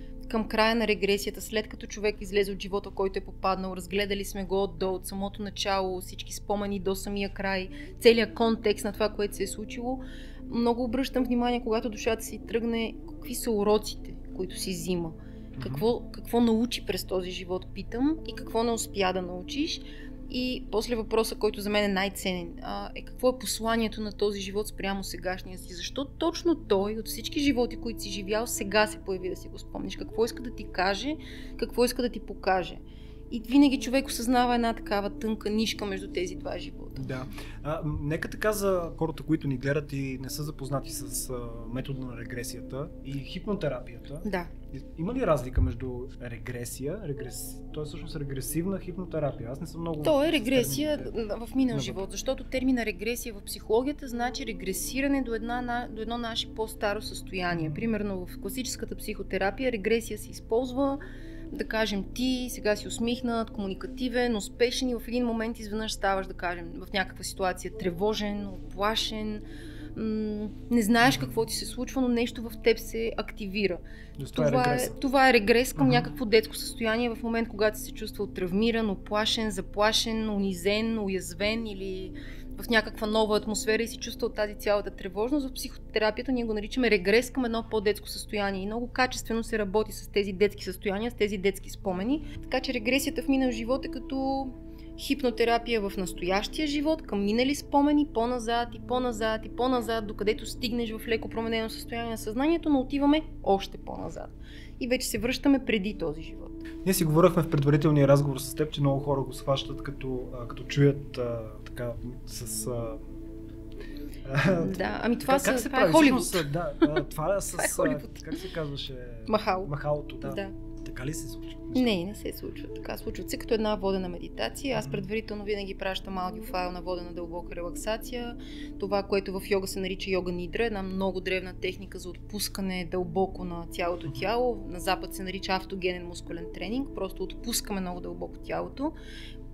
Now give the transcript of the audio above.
към края на регресията, след като човек излезе от живота, който е попаднал, разгледали сме го до от самото начало, всички спомени до самия край, целият контекст на това, което се е случило, много обръщам внимание, когато душата си тръгне, какви са уроците, които си взима. Какво, какво научи през този живот, питам, и какво не успя да научиш. И после въпроса, който за мен е най-ценен, е какво е посланието на този живот спрямо сегашния си? Защо точно той от всички животи, които си живял, сега се появи да си го спомниш? Какво иска да ти каже? Какво иска да ти покаже? И винаги човек осъзнава една такава тънка нишка между тези два живота. Да. А, нека така за хората, които ни гледат и не са запознати с а, метода на регресията и хипнотерапията. Да. Има ли разлика между регресия, регрес... то е всъщност регресивна хипнотерапия? Аз не съм много... То е регресия в минал живот, защото термина регресия в психологията значи регресиране до, една, до едно наше по-старо състояние. Примерно в класическата психотерапия регресия се използва да кажем ти сега си усмихнат, комуникативен, успешен и в един момент изведнъж ставаш, да кажем, в някаква ситуация тревожен, оплашен, м- не знаеш какво ти се случва, но нещо в теб се активира. Това, това, е, това е регрес към uh-huh. някакво детско състояние в момент, когато се чувства травмиран, оплашен, заплашен, унизен, уязвен или в някаква нова атмосфера и си чувства от тази цялата тревожност. В психотерапията ние го наричаме регрес към едно по-детско състояние. И много качествено се работи с тези детски състояния, с тези детски спомени. Така че регресията в минал живот е като хипнотерапия в настоящия живот, към минали спомени, по-назад и по-назад и по-назад, докъдето стигнеш в леко променено състояние на съзнанието, но отиваме още по-назад. И вече се връщаме преди този живот. Ние си говорихме в предварителния разговор с теб, че много хора го схващат като, като чуят така с а, да, ами това, как, са, как се това е Холивуд. Да, това е с... това е Холивуд. Как се казваше? Махал. Махалото, да. да. Така ли се случва? Не, не се случва така. Случват се като една водена медитация. Аз предварително винаги пращам аудиофайл на водена дълбока релаксация. Това, което в йога се нарича йога нидра, една много древна техника за отпускане дълбоко на цялото тяло. На запад се нарича автогенен мускулен тренинг. Просто отпускаме много дълбоко тялото.